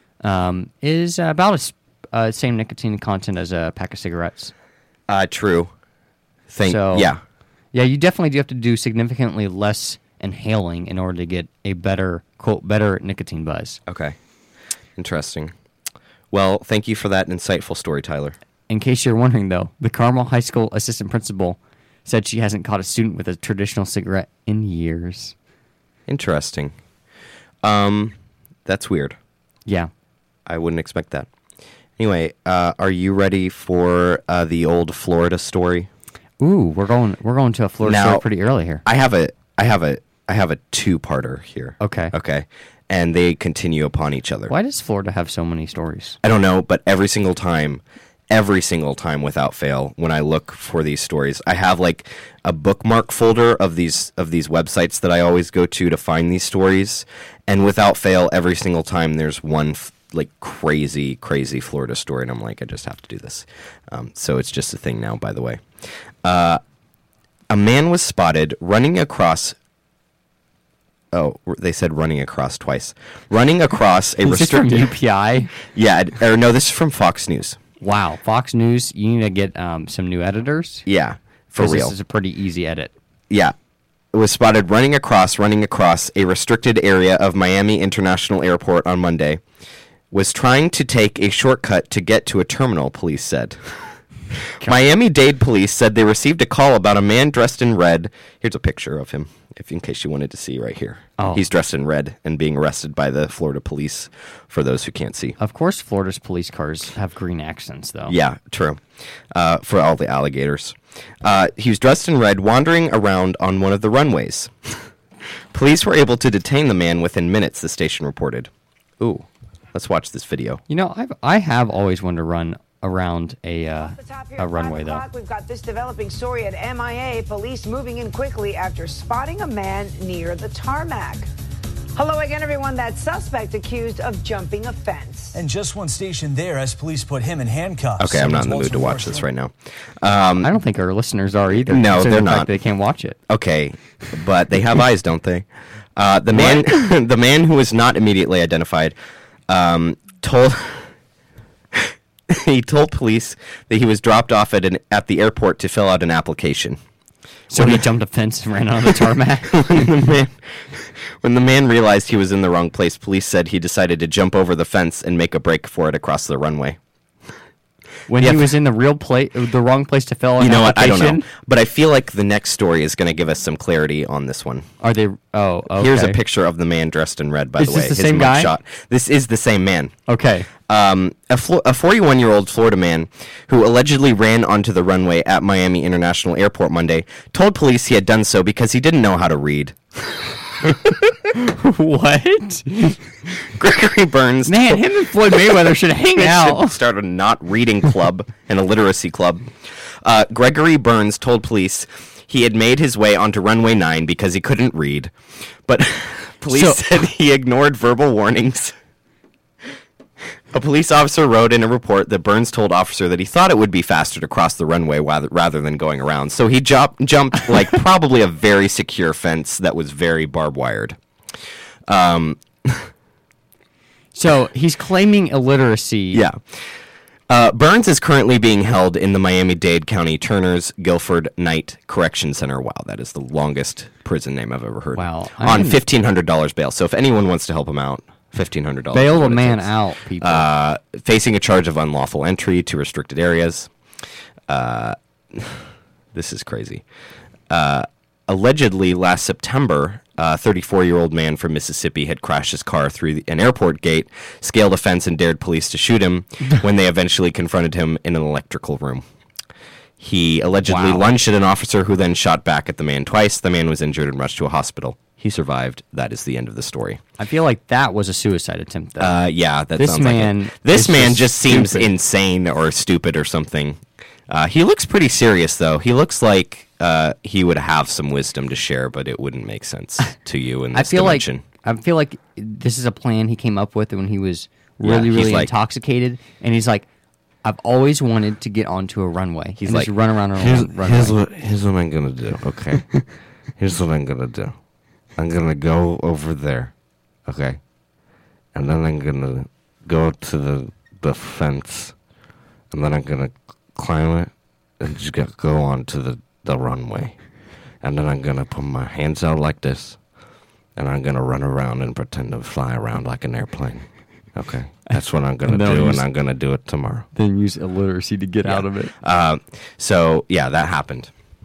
um, is about as uh, same nicotine content as a pack of cigarettes. Uh, true. Thank. So- yeah. Yeah, you definitely do have to do significantly less inhaling in order to get a better quote better nicotine buzz. Okay. Interesting. Well, thank you for that insightful story, Tyler. In case you're wondering, though, the Carmel High School assistant principal said she hasn't caught a student with a traditional cigarette in years. Interesting. Um, that's weird. Yeah, I wouldn't expect that. Anyway, uh, are you ready for uh, the old Florida story? ooh, we're going we're going to a Florida Now- store pretty early here. I have a, I have a, I have a two-parter here. Okay. Okay. And they continue upon each other. Why does Florida have so many stories? I don't know, but every single time, every single time without fail, when I look for these stories, I have like a bookmark folder of these of these websites that I always go to to find these stories, and without fail, every single time there's one f- like crazy, crazy Florida story, and I'm like, I just have to do this. Um, so it's just a thing now. By the way, uh, a man was spotted running across. Oh, they said running across twice. Running across a Is this from restricted. UPI? Yeah, d- or no, this is from Fox News. Wow, Fox News, you need to get um, some new editors. Yeah, for 'Cause real. This is a pretty easy edit. yeah. It was spotted running across, running across a restricted area of Miami International Airport on Monday. Was trying to take a shortcut to get to a terminal, police said. Miami Dade police said they received a call about a man dressed in red. Here's a picture of him, if in case you wanted to see right here. Oh. He's dressed in red and being arrested by the Florida police for those who can't see. Of course, Florida's police cars have green accents, though. Yeah, true. Uh, for all the alligators. Uh, he was dressed in red, wandering around on one of the runways. Police were able to detain the man within minutes, the station reported. Ooh, let's watch this video. You know, I've, I have always wanted to run around a uh, The top here a at five runway though. o'clock, We've got this developing story at MIA. Police moving in quickly after spotting a man near the tarmac. Hello again, everyone. That suspect accused of jumping a fence. And just one station there as police put him in handcuffs. Okay, I'm not in the Someone's mood to watch walking this for right now. I don't think our listeners are either. No, considering they're the fact not. They can't watch it. Okay, but they have eyes, don't they? Uh, the man, the man who was not immediately identified, um, told he told police that he was dropped off at an at the airport to fill out an application. So he jumped a fence and ran on the tarmac. the man, when the man realized he was in the wrong place, police said he decided to jump over the fence and make a break for it across the runway. when Yeah. he was in the real place, the wrong place to fill. An You know what? I don't know, application? but I feel like the next story is going to give us some clarity on this one. Are they? Oh, okay. Here's a picture of the man dressed in red. By Is the this way, the his same guy? mugshot. This is the same man. Okay. Um, a 41 year old Florida man who allegedly ran onto the runway at Miami International Airport Monday told police he had done so because he didn't know how to read. what? Gregory Burns. Man, him and Floyd Mayweather should hang They out. should start a not reading club and a literacy club. Uh, Gregory Burns told police he had made his way onto runway 9 because he couldn't read, but police So- said he ignored verbal warnings. A police officer wrote in a report that Burns told officer that he thought it would be faster to cross the runway rather, rather than going around. So he jump, jumped like probably a very secure fence that was very barbed wired. So he's claiming illiteracy. Yeah. Uh, Burns is currently being held in the Miami Dade County Turner's Guilford Knight Correction Center. Wow, that is the longest prison name I've ever heard. Wow, I On didn't- $1,500 bail. So if anyone wants to help him out, $1,500. is Bail what a it man takes. out, people. Uh, facing a charge of unlawful entry to restricted areas. Uh, this is crazy. Uh, allegedly, last September, a 34 year old man from Mississippi had crashed his car through the- an airport gate, scaled a fence, and dared police to shoot him when they eventually confronted him in an electrical room. He allegedly Wow. lunged at an officer who then shot back at the man twice. The man was injured and rushed to a hospital. He survived. That is the end of the story. I feel like that was a suicide attempt, though. Uh, yeah, that This sounds like man it. This is man just, just seems stupid. insane or stupid or something. Uh, he looks pretty serious though. He looks like uh, he would have some wisdom to share, but it wouldn't make sense to you in this I feel dimension. like I feel like this is a plan he came up with when he was really, he's really like- intoxicated, and he's like, "I've always wanted to get onto a runway. He's and like, just run around on a runway." what, here's what I'm going to do, okay? here's what I'm going to do. I'm going to go over there, okay? And then I'm going to go to the, the fence. And then I'm going to climb it and just go, go onto the, the runway. And then I'm going to put my hands out like this. And I'm going to run around and pretend to fly around like an airplane. Okay, that's what I'm gonna And then do, you and s- I'm gonna do it tomorrow. then use illiteracy to get out of it. Uh, so yeah, that happened.